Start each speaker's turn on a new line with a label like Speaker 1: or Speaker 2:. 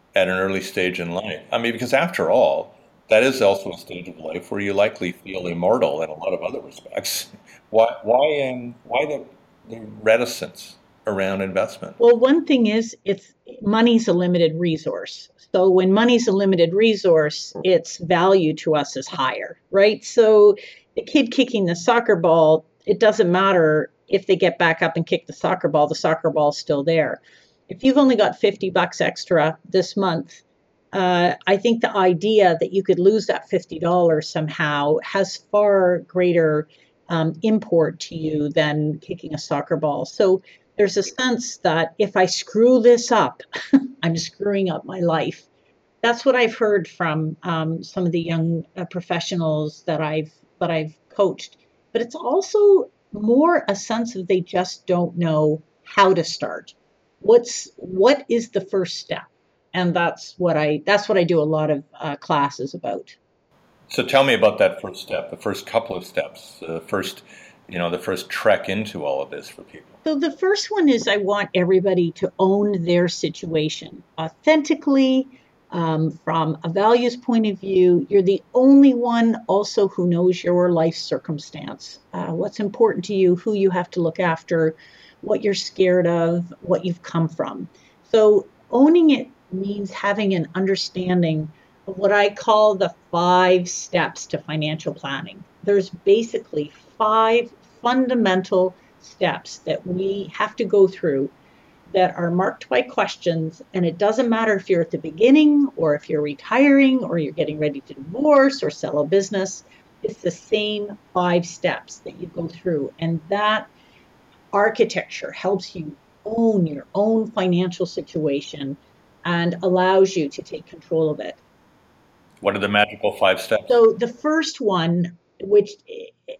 Speaker 1: at an early stage in life? I mean, because after all, that is also a stage of life where you likely feel immortal in a lot of other respects. Why, why, um, why the, the reticence around investment?
Speaker 2: Well, one thing is it's money's a limited resource. So when money's a limited resource, its value to us is higher, right? So the kid kicking the soccer ball, it doesn't matter if they get back up and kick the soccer ball, the soccer ball's still there. If you've only got 50 bucks extra this month, uh, I think the idea that you could lose that $50 somehow has far greater um, import to you than kicking a soccer ball. So there's a sense that if I screw this up, I'm screwing up my life. That's what I've heard from um, some of the young uh, professionals that I've that I've coached. But it's also more a sense of they just don't know how to start. What's what is the first step? And that's what I that's what I do a lot of uh, classes about.
Speaker 1: So tell me about that first step, the first couple of steps, the first you know the first trek into all of this for people?
Speaker 2: So the first one is I want everybody to own their situation authentically. Um, from a values point of view, you're the only one also who knows your life circumstance, uh, what's important to you, who you have to look after, what you're scared of, what you've come from. So owning it means having an understanding of what I call the five steps to financial planning. There's basically five fundamental steps that we have to go through that are marked by questions. And it doesn't matter if you're at the beginning or if you're retiring or you're getting ready to divorce or sell a business. It's the same five steps that you go through. And that architecture helps you own your own financial situation and allows you to take control of it.
Speaker 1: What are the magical five steps?
Speaker 2: So, the first one, which